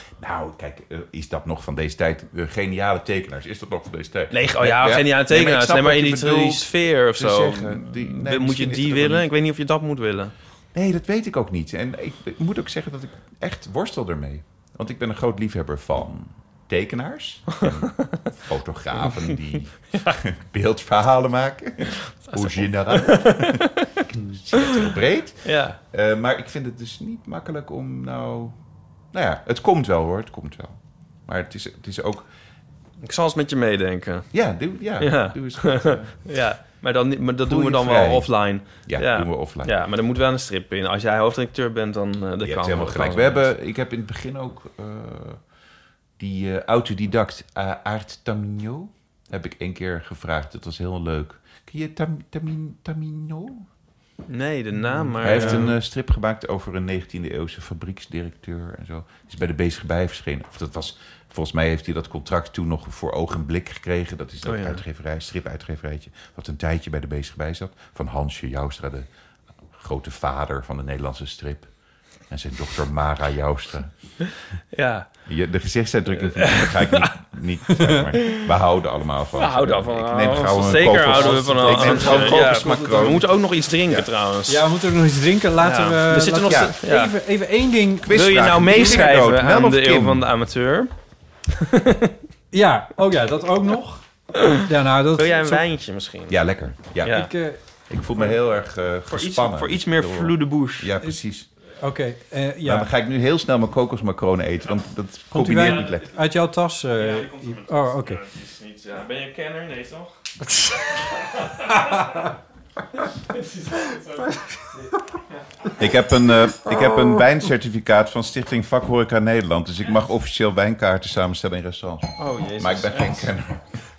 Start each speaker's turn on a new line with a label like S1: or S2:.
S1: Nou, kijk, eh, is dat nog van deze tijd? Eh, geniale tekenaars, is dat nog van deze tijd?
S2: Nee, oh ja, geniale
S1: Nee, maar ik
S2: tekenaars.
S1: snap
S2: Nee, maar
S1: wat
S2: in
S1: je
S2: die, die
S1: bedoelt
S2: sfeer of
S1: te
S2: zo.
S1: zeggen. Die- nee,
S2: moet
S1: misschien
S2: je
S1: is
S2: die
S1: dat ook
S2: willen?
S1: niet.
S2: Ik weet niet of je dat moet willen.
S1: Nee, dat weet ik ook niet. En ik, ik moet ook zeggen dat ik echt worstel ermee. Want ik ben een groot liefhebber van tekenaars. en fotografen die beeldverhalen maken. Origineel. Heel breed.
S2: Ja.
S1: Eh, maar ik vind het dus niet makkelijk om nou... Nou ja, het komt wel hoor, het komt wel. Maar het is, het is ook...
S2: Ik zal eens met je meedenken.
S1: Ja, doe, ja,
S2: Ja.
S1: doe eens goed. Eh,
S2: Ja, maar, dan, niet- maar dat
S1: Voel
S2: doen we
S1: je
S2: dan
S1: vrij.
S2: wel offline.
S1: Ja,
S2: Ja.
S1: doen we offline.
S2: Ja, maar er moet wel een strip in. Als jij hoofdredacteur bent, dan eh dat
S1: Je
S2: kan.
S1: hebt helemaal
S2: dat
S1: gelijk.
S2: kan
S1: We
S2: wel.
S1: hebben, ik heb in het begin ook eh, die eh, autodidact eh, Aart Tamino. Heb ik één keer gevraagd. Dat was heel leuk. Ken je Tam, Tamin- Tamino?
S2: Nee, de naam, maar...
S1: Hij heeft
S2: eh,
S1: een eh, strip gemaakt over een 19e-eeuwse fabrieksdirecteur en zo. Is bij de bezige bij verschenen. Of dat was, volgens mij heeft hij dat contract toen nog voor oog en blik gekregen. Dat is dat
S2: Oh ja.
S1: uitgeverij, stripuitgeverijtje, wat een tijdje bij de bezige bij zat. Van Hansje Joustra, de grote vader van de Nederlandse strip. En zijn dochter Mara Joustra.
S2: Ja,
S1: Je, de gezichtsuitdrukking van daar ga ik niet, niet zeg maar. We houden allemaal van.
S2: we houden al van
S1: Ik neem gauw een
S2: Zeker
S1: kokos-
S2: houden we van
S1: Ik neem gauw een
S2: ja,
S1: kokos
S2: We moeten ook nog iets drinken trouwens.
S3: we moeten ook nog iets drinken. Laten
S2: Ja.
S3: we...
S2: Er zitten nog
S3: laten
S2: steeds-
S3: we-
S2: ja.
S3: even, even één ding.
S2: Wil je nou meeschrijven aan de Eeuw van
S1: van
S2: de Amateur?
S3: Ja, oh ja, dat ook nog. Ja, nou, dat...
S2: Wil jij een
S3: zo-
S2: wijntje misschien?
S1: Ja, lekker. Ja.
S2: Ja.
S3: Ik, eh,
S1: Ik voel me heel erg eh,
S2: Voor, iets,
S1: gespannen.
S2: voor iets meer
S1: Door-
S2: vloede bouche.
S1: Ja, precies.
S3: Oké, eh,
S1: Ja.
S3: ja.
S1: dan ga ik nu heel snel mijn kokosmacaroni eten, want dat
S3: wijn?
S1: combineert niet lekker.
S3: Uit jouw tas? eh, oh, oké.
S2: Ben je kenner? Nee, toch?
S1: Ik heb een, eh, ik heb een wijncertificaat van Stichting Vakhoreca Nederland. Dus ik mag officieel wijnkaarten samenstellen in restaurants.
S2: Oh, jezus. Oh,
S1: Maar ik ben geen kenner.